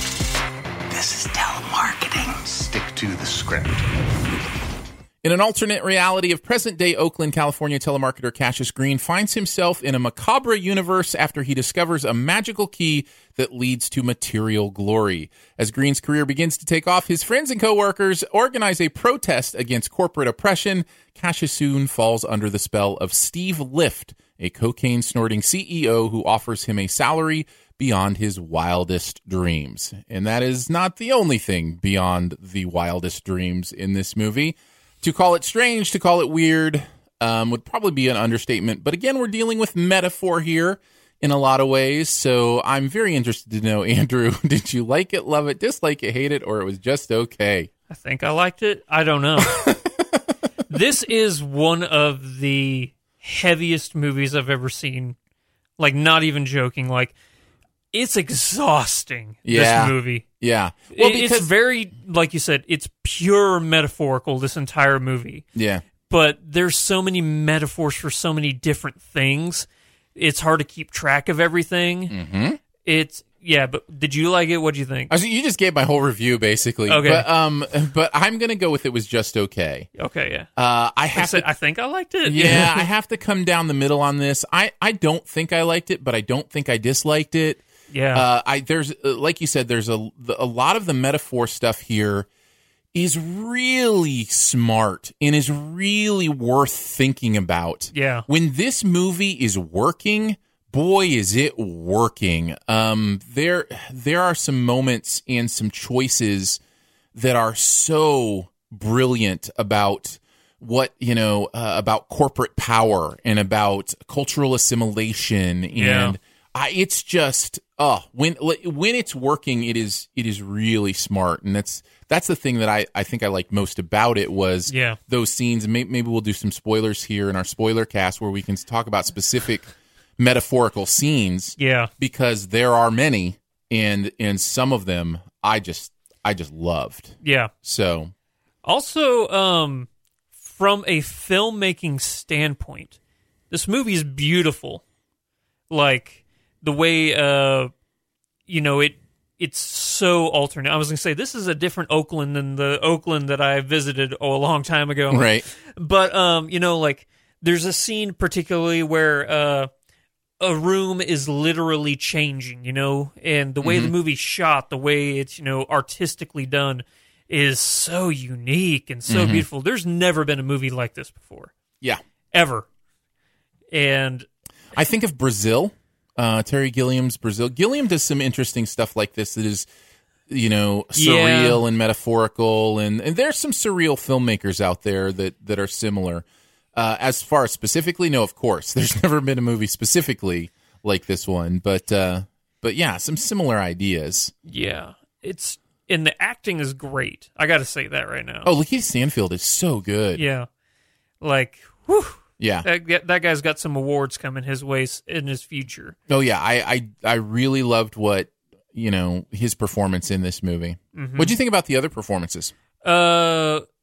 This is telemarketing. Stick to the script. In an alternate reality of present day Oakland, California, telemarketer Cassius Green finds himself in a macabre universe after he discovers a magical key that leads to material glory. As Green's career begins to take off, his friends and coworkers organize a protest against corporate oppression. Cassius soon falls under the spell of Steve Lift, a cocaine snorting CEO who offers him a salary beyond his wildest dreams. And that is not the only thing beyond the wildest dreams in this movie. To call it strange, to call it weird, um, would probably be an understatement. But again, we're dealing with metaphor here in a lot of ways. So I'm very interested to know, Andrew, did you like it, love it, dislike it, hate it, or it was just okay? I think I liked it. I don't know. this is one of the heaviest movies I've ever seen. Like, not even joking. Like, it's exhausting. Yeah. This movie. Yeah. Well, It- because it's very, like you said, it's pure metaphorical. This entire movie, yeah. but there's so many metaphors for so many different things. It's hard to keep track of everything. Mm-hmm. It's yeah. But did you like it? What do you think? I was- you just gave my whole review basically. Okay. But, um, but I'm gonna go with it was just okay. okay. Yeah. Uh, I I have said to I think I liked it. yeah, I have to come down the middle on this. I, I don't think I liked it, but I don't think I disliked it. yeah. Uh, I there's uh, like you said, there's a the- a lot of the metaphor stuff here is really smart and is really worth thinking about. Yeah. When this movie is working, boy is it working. Um there there are some moments and some choices that are so brilliant about what you know uh, about corporate power and about cultural assimilation and Yeah. I, it's just oh when like, when it's working it is it is really smart and that's that's the thing that I, I think I liked most about it was Yeah. those scenes may, maybe we'll do some spoilers here in our spoiler cast where we can talk about specific metaphorical scenes yeah. because there are many and and some of them I just I just loved Yeah. so Also, um, from a filmmaking standpoint, this movie is beautiful. Like the way, uh, you know, it it's so alternate. I was gonna say this is a different Oakland than the Oakland that I visited oh, a long time ago, right But um, you know, like there's a scene particularly where uh, a room is literally changing, you know, and the way Mm-hmm. the movie's shot, the way it's you know artistically done, is so unique and so Mm-hmm. beautiful. There's never been a movie like this before, yeah ever. And I think of Brazil, uh, Terry Gilliam's Brazil. Gilliam does some interesting stuff like this that is, you know, surreal and metaphorical, and, and there's some surreal filmmakers out there that that are similar. Uh, as far as specifically, no, of course, there's never been a movie specifically like this one, but uh, but yeah, some similar ideas. yeah, it's and the acting is great. I got to say that right now. Oh, Lakeith Stanfield is so good. yeah, like whew, yeah. that that guy's got some awards coming his way s- in his future. Oh yeah, I I, I really loved what you know his performance in this movie. What do you think about the other performances? Uh,